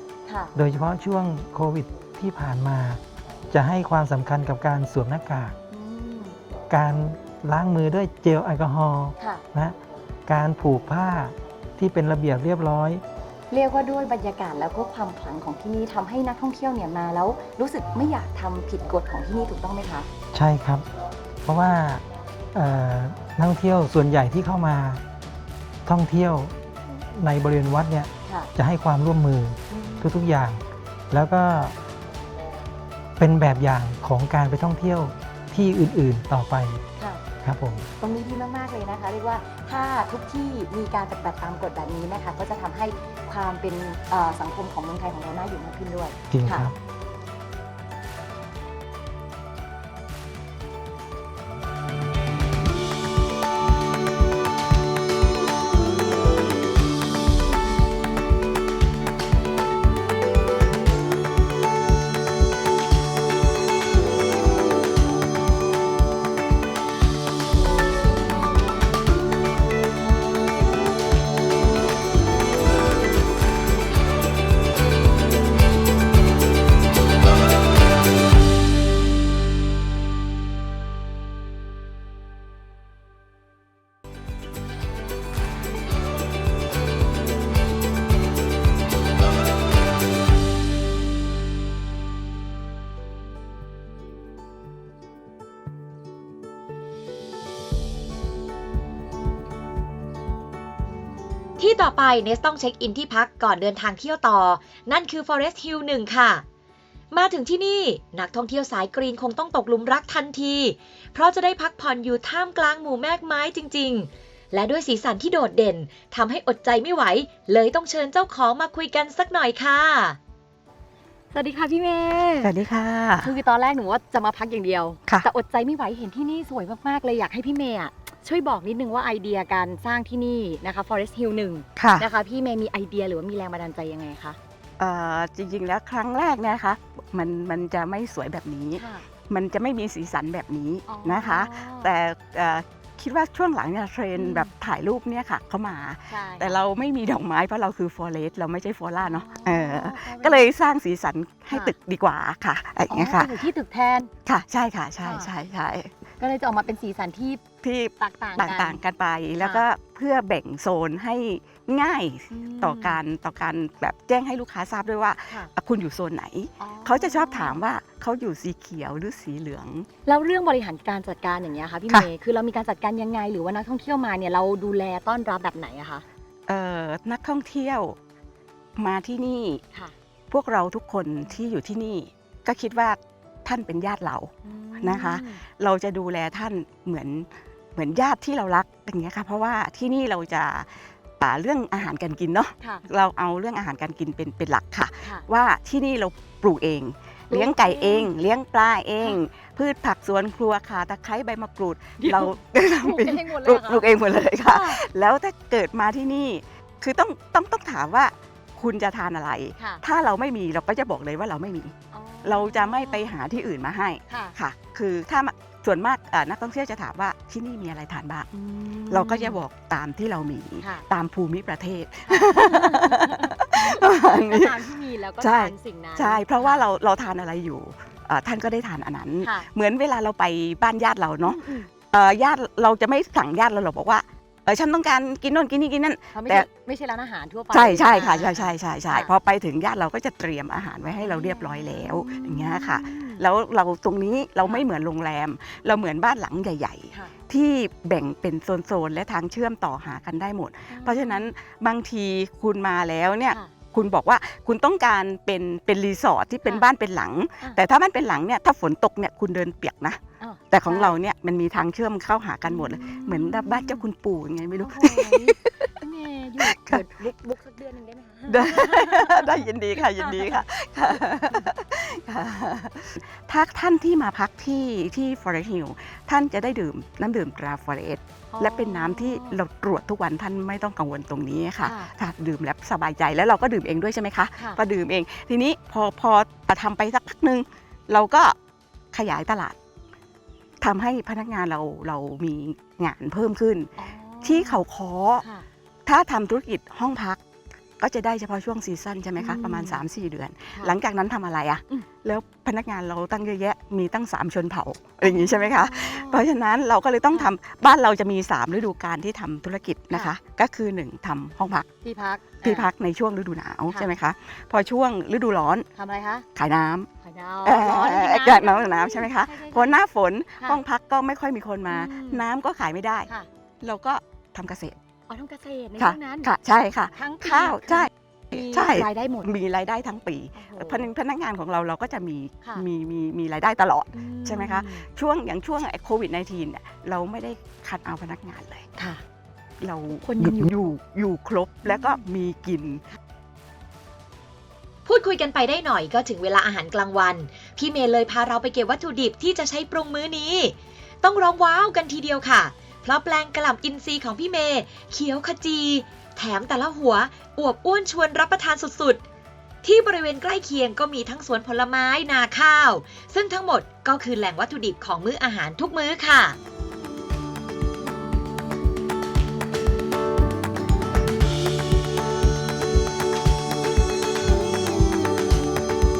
ค่ะ โดยเฉพาะช่วงโควิดที่ผ่านมา จะให้ความสำคัญกับการสวมหน้ากาก อืมการล้างมือด้วยเจลแอลกอฮอล์ค่ะ นะการผูกผ้าที่เป็นระเบียบเรียบร้อย เรียกว่าด้วยบรรยากาศแล้วก็ความขลังของที่นี่ทำให้นักท่องเที่ยวเนี่ยมาแล้ว รู้สึกไม่อยากทำผิดกฎของที่นี่ถูกต้องไหมคะใช่ครับ เพราะว่าเอ่อนักท่องเที่ยวส่วนใหญ่ที่เข้ามาท่องเที่ยวในบริเวณวัดเนี่ยค่ะจะให้ความร่วมมืออืมทุกๆอย่าง แล้วก็ เป็นแบบอย่างของการไปท่องเที่ยวที่อื่นๆต่อไปค่ะครับผม ตรงนี้ดีมากๆเลยนะคะ เรียกว่าถ้าทุกที่มีการปฏิบัติตามกฎแบบนี้นะคะ ก็จะทำให้ความเป็นเอ่อสังคมของเมืองไทยของเราน่าอยู่มากขึ้นด้วยจริงค่ะครับที่ เนสต้องเช็คอินที่พักก่อนเดินทางเที่ยวต่อ นั่นคือ Forest Hill 1 ค่ะ มาถึงที่นี่นักท่องเที่ยวสายกรีนคงต้องตกหลุมรักทันที เพราะจะได้พักผ่อนอยู่ท่ามกลางหมู่แมกไม้จริง ๆ และด้วยสีสันที่โดดเด่นทำให้อดใจไม่ไหว เลยต้องเชิญเจ้าของมาคุยกันสักหน่อยค่ะสวัสดีค่ะพี่เมย์สวัสดีค่ะ คือตอนแรกหนูว่าจะมาพักอย่างเดียว ค่ะ แต่อดใจไม่ไหวเห็นที่นี่สวยมากๆเลยอยากให้พี่เมย์อะ ช่วยบอกนิดนึงว่าไอเดียการสร้างที่นี่นะคะ Forest Hill 1ค่ะนะคะพี่เมย์มีไอเดียหรือว่ามีแรงบันดาลใจยังไงคะเอ่อจริงๆแล้วครั้งแรกเนยนะคะมันมันจะไม่สวยแบบนี้ ค่ะ มันจะไม่มีสีสันแบบนี้อ๋อนะคะ แต่เอ่อคิดว่าช่วงหลังเนี่ยเทรนอืด์มแบบถ่ายรูปเนี่ยค่ะเข้ามา ใช่แต่เราไม่มีดอกไม้เพราะเราคือฟอเรสเราไม่ใช่ฟลอร่าเนาะเอออ๋อก็เลยสร้างสีสันให้ค่ะตึกดีกว่าค่ะอะไรอย่างเงี้ยค่ะอ๋ออยู่ที่ตึกแทน ค่ะ ใช่ค่ะ ใช่ค่ะ ใช่ใช่ ก็เลยจะออกมาเป็นสีสันที่ที่แตกต่างกัน ต่างๆกันไป แล้วก็เพื่อแบ่งโซนให้ง่ายมต่อการต่อการแบบแจ้งให้ลูกค้าทราบด้วยว่าค่ะ อะคุณอยู่โซนไหน เขาจะชอบถามว่าเขาอยู่สีเขียวหรือสีเหลือง แล้วเรื่องบริหารการจัดการอย่างเงี้ยค่ะพี่ค่ะเมย์คือเรามีการจัดการยังไง หรือว่านักท่องเที่ยวมาเนี่ยเราดูแลต้อนรับแบบไหนอะคะเอ่อนักท่องเที่ยวมาที่นี่ ค่ะ พวกเราทุกคนที่อยู่ที่นี่ก็คิดว่า ท่านเป็นญาติเรานะคะ เราจะดูแลท่านเหมือนเหมือนญาติที่เรารักอย่างเงี้ยค่ะ เพราะว่าที่นี่เราจะอ่าเรื่องอาหารการกินเนาะค่ะเราเอาเรื่องอาหารการกินเป็นเป็นหลักค่ะค่ะว่าที่นี่เราปลูกเองปลูกเลี้ยงไก่เองเอง เลี้ยงปลาเองค่ะพืชผักสวนครัวขาตะไคร้ใบมะกรูดเดี๋ยวเราปลูกเองหมดเลยปลูกเหรอคะปลูกเองหมดเลยค่ะค่ะ แล้วถ้าเกิดมาที่นี่คือต้องต้องต้องถามว่าคุณจะทานอะไรค่ะถ้าเราไม่มีเราก็จะบอกเลยว่าเราไม่มีอ๋อ เราจะไม่ไปหาที่อื่นมาให้ค่ะ ค่ะ คือถ้ามาส่วนมากเอ่อนักท่องเที่ยวจะถามว่าที่นี่มีอะไรทานบ้างอืมเราก็จะบอกตามที่เรามีค่ะ ตามภูมิประเทศก็ตามที่มีแล้วก็ใช่ ทานสิ่งนั้นใช่ เพราะว่าเราเราทานอะไรอยู่เอ่อท่านก็ได้ทานอันนั้น ค่ะเหมือนเวลาเราไปบ้านญาติเราเนาะอืมเอ่อญาติเราจะไม่สั่งญาติเราหรอกบอกว่าเออฉันต้องการกินโน่นกินนี่กินนั่น เขาไม่แต่ ใช่ไม่ใช่ร้านอาหารทั่วไปใช่ใช่ค่ะอ่าใช่ใช่ใช่ใช่ค่ะพอไปถึงญาติเราก็จะเตรียมอาหารไว้ให้เราเรียบร้อยแล้วอย่างเงี้ยค่ะ แล้วเราตรงนี้เราไม่เหมือนโรงแรม เราเหมือนบ้านหลังใหญ่ ค่ะ ๆ ที่แบ่งเป็นโซน ๆ และทางเชื่อมต่อหากันได้หมด เพราะฉะนั้นบางทีคุณมาแล้วเนี่ย ค่ะ คุณบอกว่าคุณต้องการเป็นเป็นรีสอร์ทที่เป็นค่ะบ้านเป็นหลังอะแต่ถ้าบ้านเป็นหลังเนี่ยถ้าฝนตกเนี่ยคุณเดินเปียกนะอ้าวแต่ของใช่เราเนี่ยมันมีทางเชื่อมเข้าหากันหมดเลย เหมือนบ้านเจ้าคุณปู่ยังไงไม่รู้โอ้โหพี่เมย์หยุดค่ะเปิดบุ๊กบุ๊กสักเดือนหนึ่งได้ไหมคะได้ได้ยินดีค่ะยินดีค่ะค่ะค่ะถ้าท่านที่มาพักที่ที่ Forest Hill ท่านจะได้ดื่มน้ำดื่มตรา Forest และเป็นน้ำที่เราตรวจทุกวันท่านไม่ต้องกังวลตรงนี้ค่ะค่ะค่ะดื่มแล้วสบายใจแล้วเราก็ดื่มเองด้วยใช่ไหมคะค่ะพอดื่มเอง ทีนี้พอพอทำไปสักพักหนึ่งเราก็ขยายตลาดทำให้พนักงานเราเรามีงานเพิ่มขึ้นอ๋อที่เขาคอค่ะถ้าทำธุรกิจห้องพัก ก็จะได้เฉพาะช่วงซีซั่นใช่ไหมคะอืมประมาณ 3-4 เดือนค่ะหลังจากนั้นทำอะไรอะอืมแล้วพนักงานเราตั้งเยอะแยะมีตั้ง 3 ชนเผ่าอะไรอย่างนี้ใช่ไหมคะ เพราะฉะนั้นเราก็เลยต้องทำบ้านเราจะมี 3 ฤดูกาลที่ทำธุรกิจนะคะค่ะก็คือ 1ทำห้องพักที่พักที่อ่าพักในช่วงฤดูหนาวค่ะใช่ไหมคะ พอช่วงฤดูร้อนทำอะไรคะขายน้ำขายน้ำเอ่อร้อนแจกน้ำน้ำใช่ไหมคะใช่ใช่พอหน้าฝนค่ะห้องพักก็ไม่ค่อยมีคนมาอืมน้ำก็ขายไม่ได้ค่ะเราก็ทำเกษตร อ๋อทำเกษตรในค่ะช่วงนั้นค่ะใช่ค่ะ ทั้งปีข้าวใช่มีใช่ รายได้หมดมีรายได้ทั้งปีโอ้โห พนักพนักงานของเราเราก็จะมีค่ะ มีมีมีรายได้ตลอด อืใช่ไหมคะ ช่วงอย่างช่วงไอ้โควิด -19 เนี่ยเราไม่ได้คัดเอาพนักงานเลย ค่ะ เราคนยังอยู่ อยู่อยู่ครบแล้วก็มีกิน พูดคุยกันไปได้หน่อยก็ถึงเวลาอาหารกลางวัน พี่เมย์เลยพาเราไปเก็บวัตถุดิบที่จะใช้ปรุงมื้อนี้ ต้องร้องว้าวกันทีเดียวค่ะเพ ราะแปลงกระหล่ำอินทรีย์ของพี่เมย์เขียวขจี แถมแต่ละหัวอวบอ้วนชวนรับประทานสุดๆ ที่บริเวณใกล้เคียงก็มีทั้งสวนผลไม้นาข้าว ซึ่งทั้งหมดก็คือแหล่งวัตถุดิบของมื้ออาหารทุกมื้อค่ะ